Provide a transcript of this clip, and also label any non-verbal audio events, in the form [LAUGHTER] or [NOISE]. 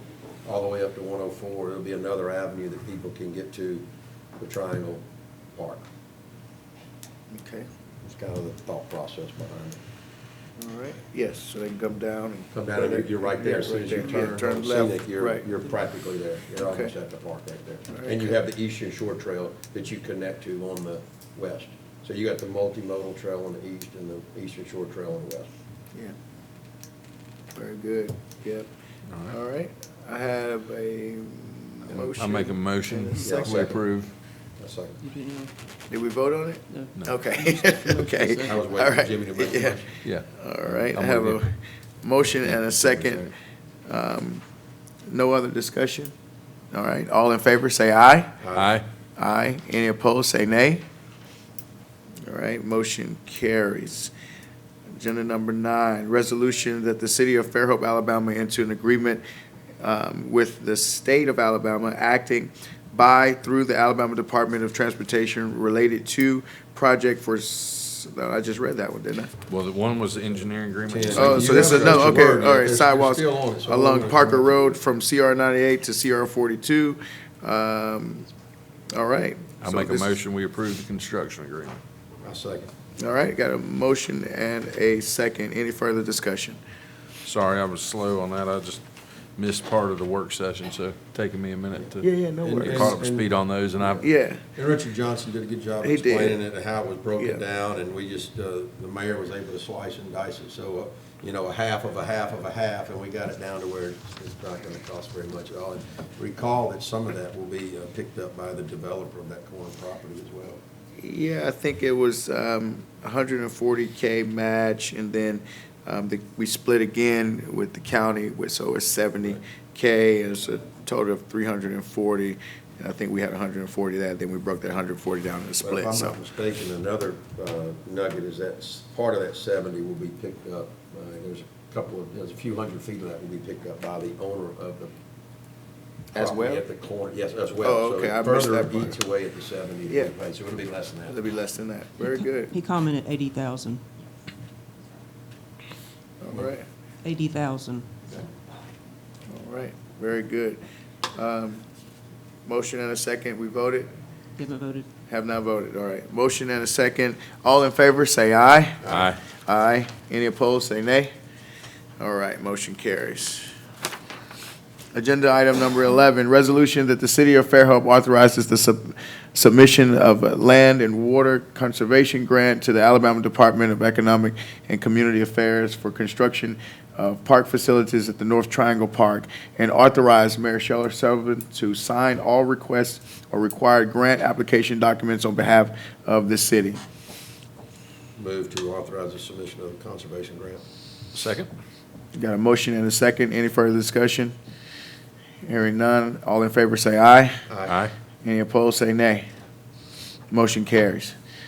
all the way up to 104, it'll be another avenue that people can get to the Triangle Park. Okay, It's kind of the thought process behind it. all right, yes, so they can come down and. Come down and you're- you're right there, as soon as you Yeah, turn right there. on Yeah, left, scenic, you're, right. you're practically there. You're Okay. almost at the park right there. Right. And you have the Eastern Shore Trail that you connect to on the west. So you got the multimodal trail on the east and the Eastern Shore Trail on the west. Yeah. Very good, yep. All right, I have a motion. I make a motion, and a second. we approve. That's like, You didn't know? Did we vote on it? No. No. Okay, [LAUGHS] okay. I was All waiting for right. Jimmy to make the Yeah. motion. Yeah. All right, I I'm have with a motion and a second. Um, No other discussion? All right, all in favor, say aye. Aye. Aye. Any opposed, say nay. All right, motion carries. Agenda number nine, resolution that the city of Fairhope, Alabama enter an agreement um, with the state of Alabama acting by, through the Alabama Department of Transportation related to project for, s- no, I just read that one, didn't I? Well, the one was the engineering agreement. Yeah. Oh, You so this have to is, no, actually word okay, it. all right, It's- it's sidewalks still on it, so we're along gonna- Parker Road from CR ninety-eight to CR forty-two. Um, all right. I So make a this is- motion, we approve the construction agreement. I second. All right, got a motion and a second. Any further discussion? Sorry, I was slow on that. I just missed part of the work session, so taking me a minute Yeah, to yeah, no And- get worries. caught up to speed on those, and I, Yeah, And Richard Johnson did a good job He did. explaining it, and how it was broken Yeah. down, and we just, uh, the mayor was able to slice and dice it, so, uh, you know, a half of a half of a half, and we got it down to where it's it's not gonna cost very much at all. And Recall that some of that will be uh, picked up by the developer of that corner property as well. yeah, I think it was um, hundred and forty K match, and then um, the- we split again with the county, with- so it's seventy K, it's a total of three hundred and forty. And I think we had hundred and forty that, then we broke that hundred and forty down in But the if split, I'm so. not mistaken, another uh, nugget is that s- part of that seventy will be picked up. uh, There's a couple of, there's a few hundred feet of that will be picked up by the owner of the. As property well? At the corner, yes, as well. Oh, So okay, it I missed that Further part. eats away at the seventy Yeah. that we paid, so it'll be less than It'll that. be less than that. Very good. He commented eighty thousand. All right, Eighty thousand. all right, very good. Um, Motion and a second, we voted? Haven't voted. Have not voted, all right. Motion and a second. All in favor, say aye. Aye. Aye. Any opposed, say nay. All right, motion carries. Agenda item number 11, resolution that the city of Fairhope authorizes the sub- submission of a land and water conservation grant to the Alabama Department of Economic and Community Affairs for construction of park facilities at the North Triangle Park, and authorize Mayor Sheller Sullivan to sign all requests or required grant application documents on behalf of the city. Move to authorize the submission of the conservation grant. Second? Got a motion and a second. Any further discussion? Hearing none. All in favor, say aye. Aye. Any opposed, say nay. Motion carries.